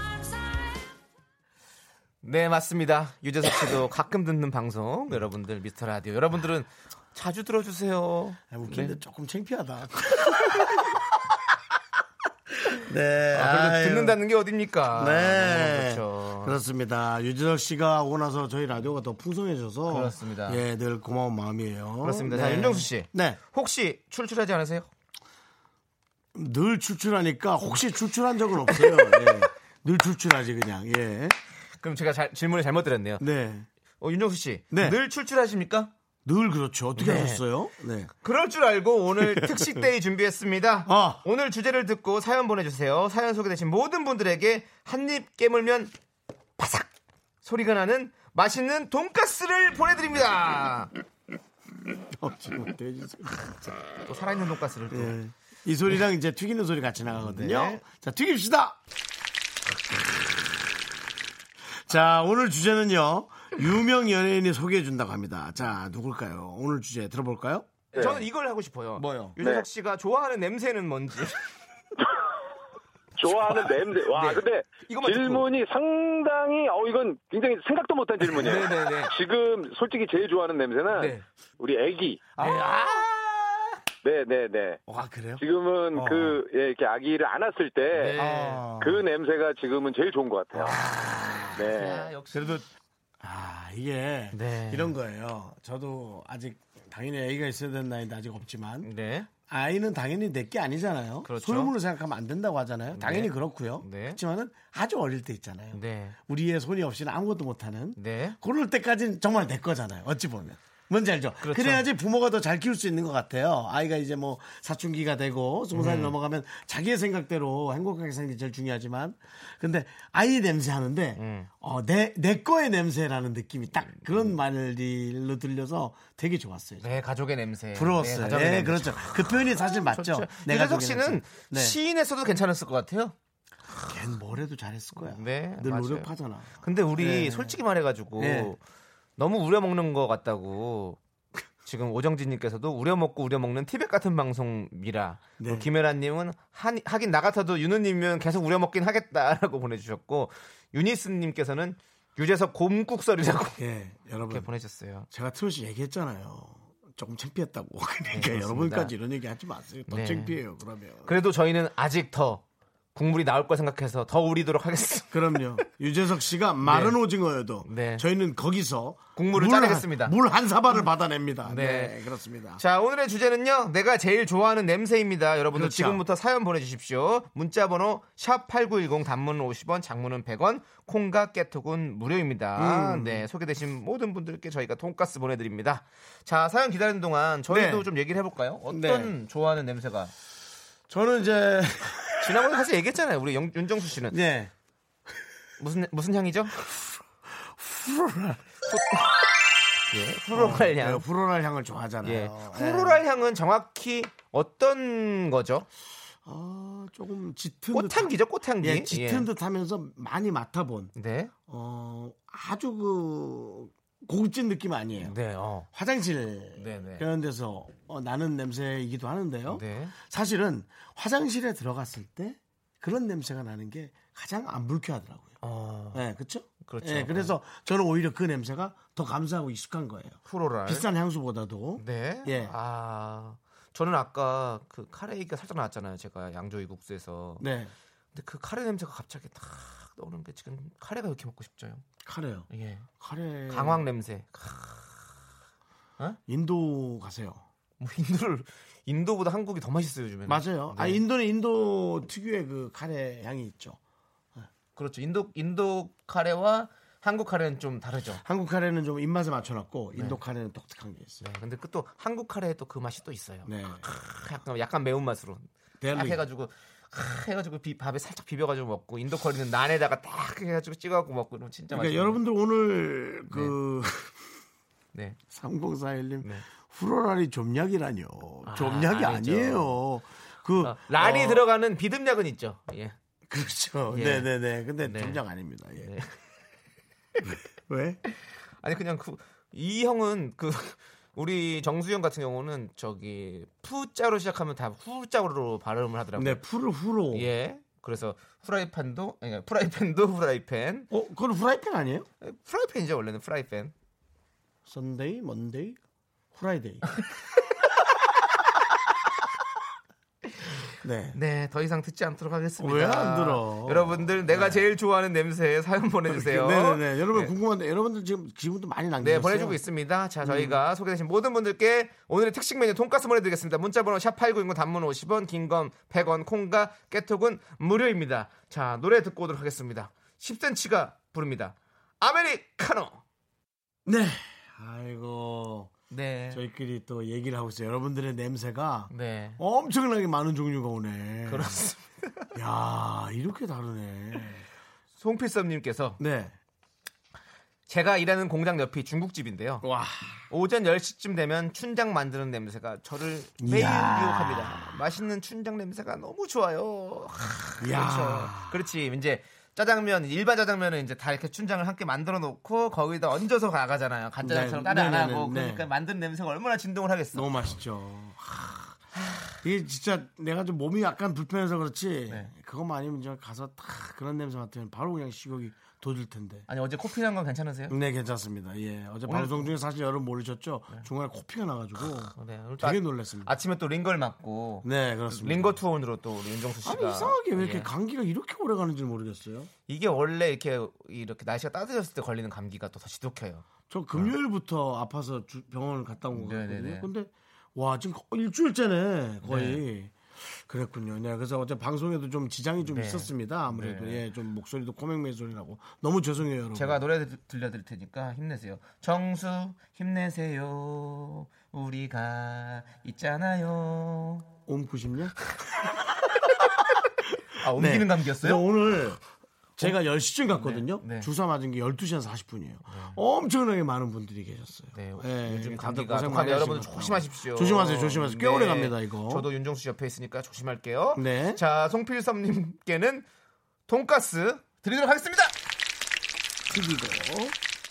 네, 맞습니다. 유재석 씨도 가끔 듣는 방송, 여러분들 미스터 라디오. 여러분들은 자주 들어주세요. 아, 웃긴데 조금 창피하다. 네. 아, 그래도 아유. 듣는다는 게 어딥니까? 네. 너무 그렇죠. 그렇습니다. 유재석 씨가 오고 나서 저희 라디오가 더 풍성해져서 그렇습니다. 예, 늘 고마운 마음이에요. 그렇습니다. 자, 윤정수 씨. 네. 혹시 출출하지 않으세요? 늘 출출하니까 혹시 출출한 적은 없어요. 예. 늘 출출하지 그냥. 예. 그럼 제가 잘- 질문을 잘못 드렸네요. 네. 어, 윤정수 씨, 네. 늘 출출하십니까? 늘 그렇죠. 어떻게 네. 하셨어요? 네. 그럴 줄 알고 오늘 특식 데이 준비했습니다. 아. 오늘 주제를 듣고 사연 보내주세요. 사연 소개되신 모든 분들에게 한 입 깨물면 바삭 소리가 나는 맛있는 돈가스를 보내드립니다. 어, 지금 돼지 소리. 또 살아있는 돈가스를 또. 예. 이 소리랑 이제 튀기는 소리 같이 나가거든요. 네. 자, 튀깁시다! 자, 오늘 주제는요. 유명 연예인이 소개해준다고 합니다. 자, 누굴까요? 오늘 주제 들어볼까요? 저는 이걸 하고 싶어요. 네. 뭐요? 유재석 네. 씨가 좋아하는 냄새는 뭔지. 좋아하는 냄새. 와, 네. 근데 이것만 질문이 상당히, 어, 이건 굉장히 생각도 못한 질문이에요. 네네네. 지금 솔직히 제일 좋아하는 냄새는 네. 우리 애기. 아, 네네네. 와, 어, 아, 그래요? 지금은 어. 그, 예, 이렇게 아기를 안았을 때, 네. 아, 그 냄새가 지금은 제일 좋은 것 같아요. 네. 아, 역시. 그래도, 아, 이게 네. 이런 거예요. 저도 아직 당연히 애기가 있어야 되는 나이인데 아직 없지만 네. 아이는 당연히 내 게 아니잖아요. 그렇죠. 소유물로 생각하면 안 된다고 하잖아요. 당연히 그렇고요. 네. 그렇지만은 아주 어릴 때 있잖아요. 네. 우리의 손이 없이는 아무것도 못하는 네. 그럴 때까지는 정말 내 거잖아요. 어찌 보면. 뭔지 알죠? 그 그렇죠. 래야지 부모가 더 잘 키울 수 있는 것 같아요. 아이가 이제 뭐 사춘기가 되고 스무 음. 살이 넘어가면 자기의 생각대로 행복하게 사는 게 제일 중요하지만 근데 아이 냄새 하는데 음. 어, 내, 내 거의 냄새라는 느낌이 딱 그런 말로 들려서 되게 좋았어요. 네, 가족의 냄새. 부러웠어요. 네, 가족의 냄새. 아, 그렇죠. 그 표현이 사실 맞죠. 좋죠. 내 유재석 가족의 씨는 냄새. 네. 시인에서도 괜찮았을 것 같아요. 걘 뭐래도 잘했을 거야. 네, 늘 맞아요. 노력하잖아. 근데 우리 네. 솔직히 말해가지고 네. 너무 우려먹는 것 같다고 지금 오정진님께서도 우려먹고 우려먹는 티백 같은 방송이라 네. 그리고 김혜란님은 한- 하긴 나 같아도 윤우님은 계속 우려먹긴 하겠다라고 보내주셨고 유니스님께서는 유재석 곰국설이라고 예, 여러분. 이렇게 보내셨어요. 제가 트롯이 얘기했잖아요. 조금 창피했다고. 그러니까 네, 그렇습니다. 여러분까지 이런 얘기 하지 마세요. 더 네. 창피해요, 그러면. 그래도 저희는 아직 더 국물이 나올 거 생각해서 더 우리도록 하겠습니다. 그럼요. 유재석 씨가 마른 오징어여도 네. 저희는 거기서 국물을 물 한- 짜내겠습니다. 음. 물한 사발을 받아냅니다. 네, 네. 그렇습니다. 자 오늘의 주제는요 내가 제일 좋아하는 냄새입니다 여러분들 그렇죠. 지금부터 사연 보내주십시오 문자번호 샵8910 단문 50원 장문은 100원 콩과 깨톡은 무료입니다 음. 네 소개되신 모든 분들께 저희가 돈가스 보내드립니다 자 사연 기다리는 동안 저희도 네. 좀 얘기를 해볼까요 어떤 네. 좋아하는 냄새가 저는 이제 지난번에 사실 얘기했잖아요 우리 영- 윤정수 씨는 네. 무슨 무슨 향이죠 예, 후로랄 향 네, 후로랄 향을 좋아하잖아요. 예. 네. 후로랄 향은 정확히 어떤 거죠? 아, 조금 짙은 듯 꽃향기죠, 꽃향기. 예, 짙은 예. 듯하면서 많이 맡아본 네. 어, 아주 그 고급진 느낌 아니에요. 네. 어. 화장실 네네. 그런 데서 어, 나는 냄새이기도 하는데요. 네. 사실은 화장실에 들어갔을 때 그런 냄새가 나는 게 가장 안 불쾌하더라고요. 어. 네, 그렇죠? 그렇죠. 네, 그래서 저는 오히려 그 냄새가 더 감사하고 익숙한 거예요. 후로랄. 비싼 향수보다도 아, 네. 예. 아. 저는 아까 그 카레 얘기가 살짝 나왔잖아요. 제가 양조이 국수에서. 네 근데 그 카레 냄새가 갑자기 딱 떠오르는 게 지금 카레가 이렇게 먹고 싶죠요. 카레요. 예. 카레 강황 냄새. 인도 가세요. 뭐 인도를 인도보다 한국이 더 맛있어요, 네. 요즘에. 맞아요. 아 인도는 인도 특유의 그 카레 향이 있죠. 그렇죠. 인도 인도 카레와 한국 카레는 좀 다르죠. 한국 카레는 좀 입맛에 맞춰놨고 인도 카레는 독특한 게 있어요. 네, 근데 그 또 한국 카레에 또 그 맛이 또 있어요. 네. 그러니까 크, 약간 약간 매운 맛으로 딱 델리. 해가지고 크, 해가지고 비- 밥에 살짝 비벼가지고 먹고 인도 커리는 난에다가 딱 해가지고 찍어갖고 먹고 이러면 진짜 그러니까 맛있어요. 여러분들 오늘 그 네. 3041님 네. 후로라리 좀약이라뇨. 좀약이 아, 아니죠. 니에요그 어, 란이 어, 들어가는 비듬약은 있죠. 예. 그렇죠. 예. 네네네. 근데 네. 좀약 아닙니다. 예. 네. 왜? 아니 그냥 그 이 형은 그 우리 정수영 같은 경우는 저기 푸자로 시작하면 다 후자로 발음을 하더라고요. 네, 풀을 후로. 예. 그래서 후라이팬도 아니 프라이팬도 후라이팬. 어, 그건 후라이팬 아니에요? 프라이팬이죠 원래는 프라이팬. 선데이, 먼데이, 후라이데이. 네. 네, 더 이상 듣지 않도록 하겠습니다. 왜안 들어? 네. 여러분들 내가 제일 좋아하는 냄새에 사연 보내주세요. 네네네. 여러분 네. 궁금한데 여러분들 지금 지금도 많이 남기셨어요. 음. 네, 보내주고 있습니다. 자, 저희가 소개되신 모든 분들께 오늘의 특식 메뉴 돈가스 보내드리겠습니다. 문자번호 샵8910 단문 50원, 긴건 100원, 콩과 깨톡은 무료입니다. 자, 노래 듣고 오도록 하겠습니다. 10cm가 부릅니다. 아메리카노! 네. 아이고 네. 저희끼리 또 얘기를 하고 있어요. 여러분들의 냄새가 네. 엄청나게 많은 종류가 오네. 그렇습니다. 야 이렇게 다르네. 송필섭님께서 네. 제가 일하는 공장 옆이 중국집인데요. 와. 오전 10시쯤 되면 춘장 만드는 냄새가 저를 매일 이야. 유혹합니다. 맛있는 춘장 냄새가 너무 좋아요. 하, 그렇죠. 이야. 그렇지. 이제 짜장면 일반 짜장면은 이제 다 이렇게 춘장을 함께 만들어 놓고 거기다 얹어서 가가잖아요. 간짜장처럼 네, 따라 안 네, 네, 하고 네. 그러니까 만드는 냄새가 얼마나 진동을 하겠어. 너무 맛있죠. 하, 이게 진짜 내가 좀 몸이 약간 불편해서 그렇지. 네. 그것만 아니면 제가 가서 딱 그런 냄새 맡으면 바로 그냥 식욕이 돋을 텐데. 아니 어제 코피 난 건 괜찮으세요? 네 괜찮습니다. 예 어제 오늘 방송 중에 사실 여러분 모르셨죠? 중간에 코피가 나가지고 네, 오늘 또 되게 아- 놀랐습니다. 아침에 또 링걸 맞고 네 그렇습니다. 링거 투혼으로 또 우리 윤정수 씨가 아니 이상하게 왜 이렇게 예. 감기가 이렇게 오래 가는지 모르겠어요. 이게 원래 이렇게 이렇게 날씨가 따뜻해졌을 때 걸리는 감기가 또 더 지독해요. 저 금요일부터 아파서 주- 병원을 갔다 온 거 같거든요. 네네네. 근데 와 지금 거- 일주일째네 거의. 그랬군요. 네, 그래서 어제 방송에도 좀 지장이 좀 네. 있었습니다. 아무래도 네. 예, 좀 목소리도 코맹맹 소리 나고 너무 죄송해요, 여러분. 제가 노래 들- 들려드릴 테니까 힘내세요. 정수 힘내세요. 우리가 있잖아요. 옴 90년? 아 옮기는 네. 감기였어요? 오늘 제가 10시쯤 갔거든요. 네, 네. 주사 맞은 게 12시한 40분이에요. 엄청나게 많은 분들이 계셨어요. 네, 예, 요즘 다들 감기가 고생 독한데 많이 여러분 하시는 것 같아요. 조심하십시오. 조심하세요, 조심하세요. 꽤 네. 오래 갑니다, 이거. 저도 윤정수 씨 옆에 있으니까 조심할게요. 네. 자 송필섭님께는 돈가스 드리도록 하겠습니다. 튀기고.